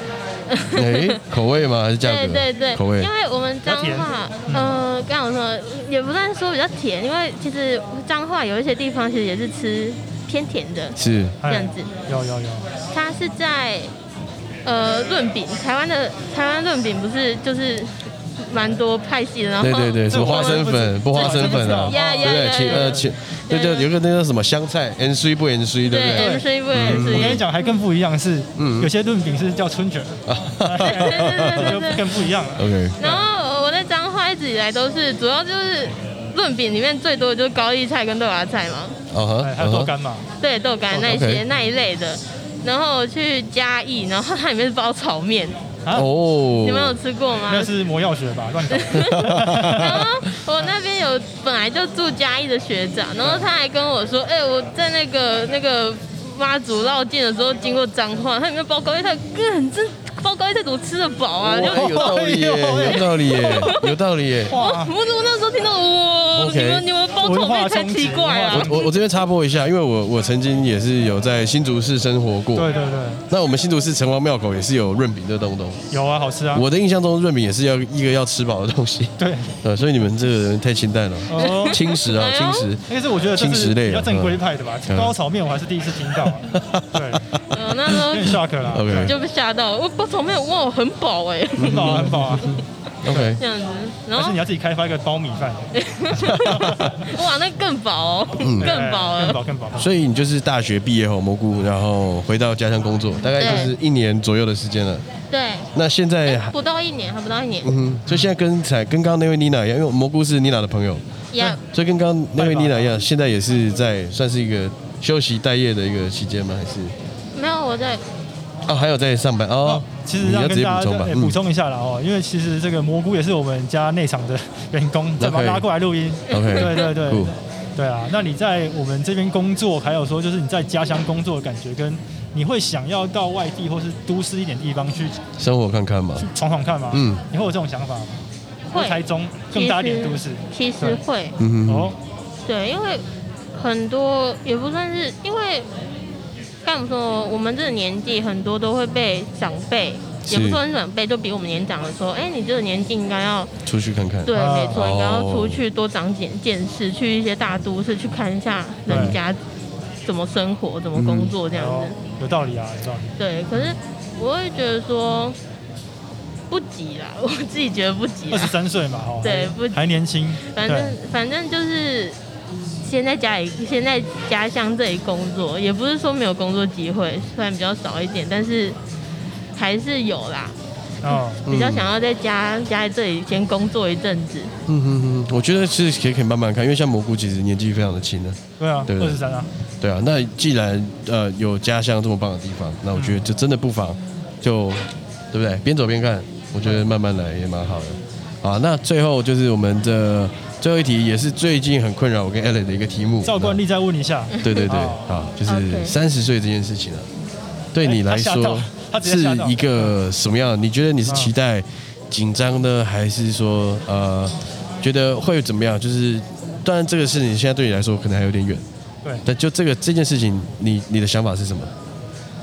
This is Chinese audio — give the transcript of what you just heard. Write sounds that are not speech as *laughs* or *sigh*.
*laughs* 哎，口味吗？还是价格？对对对，口味因。为我们彰比较甜化，嗯呃，刚好说也不算说比较甜，因为其实彰化有一些地方其实也是吃偏甜的是这哎样子。有有有，它是在呃润饼，台湾的台湾润饼不是就是蛮多派系的，然后 *laughs* 对对对，什么花生粉不花生粉啊，呀对呀不对？呀请呃请，那叫有个那叫什么香菜，N C 不 N C，对不对？对 M C 不 M 我跟你 C，讲，还更不一样是，嗯有些润饼是叫春卷， *laughs* 对就对更不一样了。 *laughs* OK，然后我在彰化一直以来都是，主要就是论饼里面最多的就是高丽菜跟豆芽菜嘛，哦哈哎，还有豆干嘛，对豆干那一些 OK 那一类的。然后去嘉义，然后它里面是包炒面，啊，哦，你们有吃过吗？那是魔药学吧？乱搞。 *laughs* 然后我那边有本来就住嘉义的学长，然后他还跟我说，哎、我在那个那个妈祖绕境的时候经过彰化，他里面包高丽菜，干这包高丽菜怎么吃得饱啊？哦就哎哇有道理耶，哎有道理 *laughs* 耶，有道理耶。我哇，我我那时候听到，哇 OK 你们你们包炒面才奇怪啊文化！我我这边插播一下，因为我我曾经也是有在新竹市生活过。对对对，那我们新竹市城隍庙口也是有润饼这东东。有啊，好吃啊。我的印象中，润饼也是要一个要吃饱的东西。 *laughs* 对，呃，所以你们这个人太清淡了，哦，轻食啊，哎呦轻食。但是我觉得这轻食是类比较正规派的吧嗯，包炒面我还是第一次听到 *laughs* 啊，对，呃，那时候有点 shock 啦。 OK 就被吓到，我包炒面哇很饱哎、很饱啊，很饱 *laughs* 啊。 OK，这样子，然但是后你要自己开发一个包米饭， *laughs* 哇那更饱、哦， *laughs* 更饱哎更了。饱，更饱。所以你就是大学毕业后蘑菇，然后回到家乡工作，大概就是一年左右的时间了。对，那现在还，不到一年，还不到一年，嗯哼，所以现在跟才跟刚刚那位妮娜一样，因为蘑菇是妮娜的朋友，呀、所以跟刚刚那位妮娜一样，现在也是在算是一个休息待业的一个期间吗？还是没有我在哦，还有在上班哦哦？其实你要要直跟接大补家充吧哎，嗯补充一下啦哦，因为其实这个蘑菇也是我们家内场的 *laughs* 员工，再把他 OK 拉过来录音。 OK 对对 Cool 对，对啊。那你在我们这边工作，还有说就是你在家乡工作的感觉，跟你会想要到外地或是都市一点地方去生活看看嘛。闯闯看吗？嗯，你会有这种想法吗？会或台中更大一点都市。其实会，嗯哼，哦，对，因为很多也不算是，因为该怎么说，我们这个年纪很多都会被长辈，是也不算是长辈，就比我们年长的说，哎、你这个年纪应该要出去看看。对，啊没错，应该要哦出去多长点见识，去一些大都市去看一下人家怎么生活、怎么工作这样哦子。有道理啊，有道理。对，可是我会觉得说不急啦， *laughs* 我自己觉得不 *laughs* 急二啦十，三岁嘛，哦，对还不还年轻。反对正反正就是。先在家里，先在家乡这里工作，也不是说没有工作机会，虽然比较少一点，但是还是有啦。哦，嗯比较想要在家家里这里先工作一阵子，嗯哼哼，我觉得是可以可以慢慢看，因为像蘑菇其实年纪非常的轻的。对啊，对对二十三啊，对啊，那既然呃有家乡这么棒的地方，那我觉嗯得就真的不妨就对不对？边走边看，我觉得慢慢来也蛮好的。好，那最后就是我们的最后一题，也是最近很困扰我跟 Alan 的一个题目。照惯例再问一下。那。对对对，好好，就是 OK 三十岁这件事情啊，对你来哎他吓到说他直接是吓到一个什么样的？你觉得你是期待紧张呢，还是说呃觉得会怎么样？就是当然这个事情现在对你来说可能还有点远。对但就这个这件事情，你你的想法是什么？